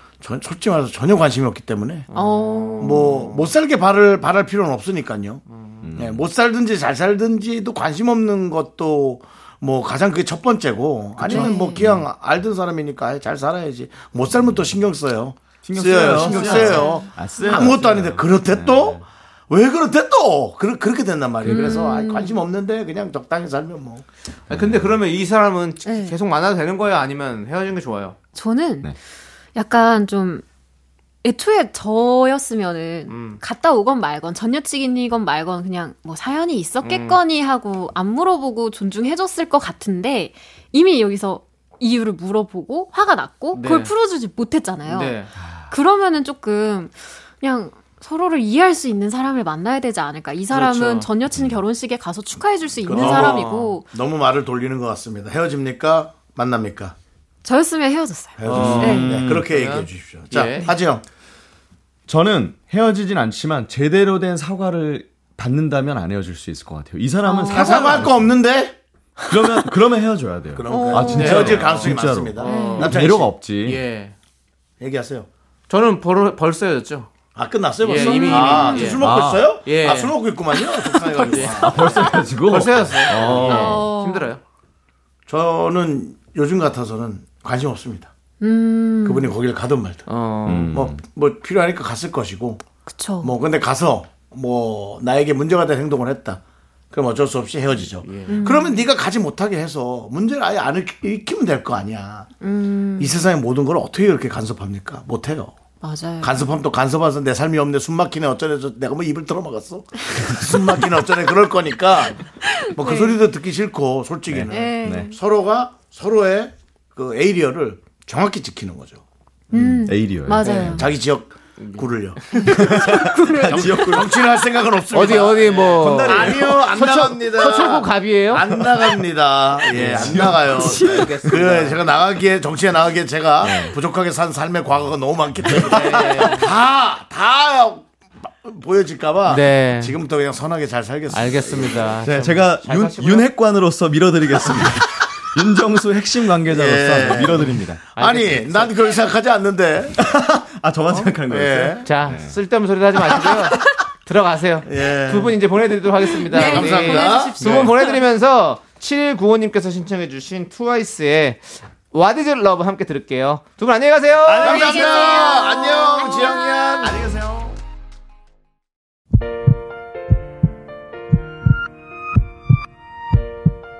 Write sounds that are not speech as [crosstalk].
전, 솔직히 말해서 전혀 관심이 없기 때문에 음. 어. 뭐 못 살게 바를 바랄 필요는 없으니까요. 예, 못 살든지 잘 살든지도 관심 없는 것도 뭐 가장 그게 첫 번째고 아니면 뭐 그냥 알던 사람이니까 아예 잘 살아야지 못 살면 또 신경 써요. 신경 쓰여요. 써요. 신경 쓰여요. 써요. 예. 네. 아, 쓰여요. 아무것도 쓰여요. 아닌데 그렇대 또. 왜 그렇대 또 그러, 그렇게 된단 말이에요. 그래서 아이, 관심 없는데 그냥 적당히 살면 뭐 아니, 근데 음. 그러면 이 사람은 지- 네. 계속 만나도 되는 거예요? 아니면 헤어진 게 좋아요? 저는 네. 약간 좀 애초에 저였으면은 음. 갔다 오건 말건 전 여친이건 말건 그냥 뭐 사연이 음. 있었겠거니 하고 안 물어보고 존중해줬을 것 같은데 이미 여기서 이유를 물어보고 화가 났고 네. 그걸 풀어주지 못했잖아요. 네. 그러면은 조금 그냥 서로를 이해할 수 있는 사람을 만나야 되지 않을까. 이 사람은 그렇죠. 전 여친 결혼식에 가서 축하해줄 수 있는 어. 사람이고 너무 말을 돌리는 것 같습니다. 헤어집니까? 만납니까? 저였으면 헤어졌어요. 헤어졌어요. 네. 네, 그렇게 얘기해 주십시오. 자, 예. 하지영. 저는 헤어지진 않지만 제대로 된 사과를 받는다면 안 헤어질 수 있을 것 같아요. 이 사람은 다 사과 사과할 거 없는데 그러면 그러면 헤어져야 돼요. 그럼 그렇죠. 아 진짜 헤어질 가능성이 많습니다. 남창희 배려가 씨, 없지. [laughs] 예. 얘기하세요. 저는 벌, 벌써 헤어졌죠. 아 끝났어요 예, 벌써? 이미, 이미. 아, 예. 술 먹고 아, 있어요? 예. 아 술 먹고 있구만요. 속상해가지고. 아, 벌써 헤어지고. 벌써 헤어졌어요. 네. 어. 힘들어요. 저는 요즘 같아서는 관심 없습니다. 음. 그분이 거기를 가든 말든 어. 뭐, 뭐 필요하니까 갔을 것이고 그쵸. 뭐 근데 가서 뭐 나에게 문제가 된 행동을 했다. 그럼 어쩔 수 없이 헤어지죠. 예. 음. 그러면 네가 가지 못하게 해서 문제를 아예 안 읽- 읽히면 될 거 아니야. 음. 이 세상의 모든 걸 어떻게 이렇게 간섭합니까? 못해요. 맞아요. 간섭하면 또 간섭해서 내 삶이 없네 숨 막히네 어쩌네 저- 내가 뭐 입을 털어먹었어 [laughs] 숨 막히네 어쩌네 그럴 거니까 뭐 그 소리도 듣기 싫고 솔직히는 네. 네. 서로가 서로의 그 에이리어를 정확히 지키는 거죠 네. 에이리어요. 맞아요. 자기 지역 [laughs] 구를요 네. 지역구 정치를 할 생각은 없습니다 어디 어디 뭐 아니요 안 나갑니다 서초구 갑이에요? 아, 안 나갑니다. [laughs] 예, 안 나가요. 그 제가 나가기에 정치에 나가기에 제가 부족하게 산 삶의 과거가 너무 많기 때문에 다 다 보여질까봐 네. 지금부터 그냥 선하게 잘 살겠습니다. 알겠습니다. 네, 제가 잘 사시고요. 윤, 윤핵관으로서 밀어드리겠습니다. [laughs] 윤정수 핵심 관계자로서 예. 밀어드립니다. 아니, 난 그렇게 생각하지 않는데. 아 저만 생각한 거였어요? 예. 자 쓸데없는 소리 하지 마시고요. [laughs] 들어가세요. 예. 두 분 이제 보내드리도록 하겠습니다. 네, 감사합니다. 두 분 보내드리면서 7195님께서 신청해주신 트와이스의 What is your love 함께 들을게요. 두 분 안녕히 가세요. 네, 감사합니다. 안녕, 지영이야. 안녕히 계세요.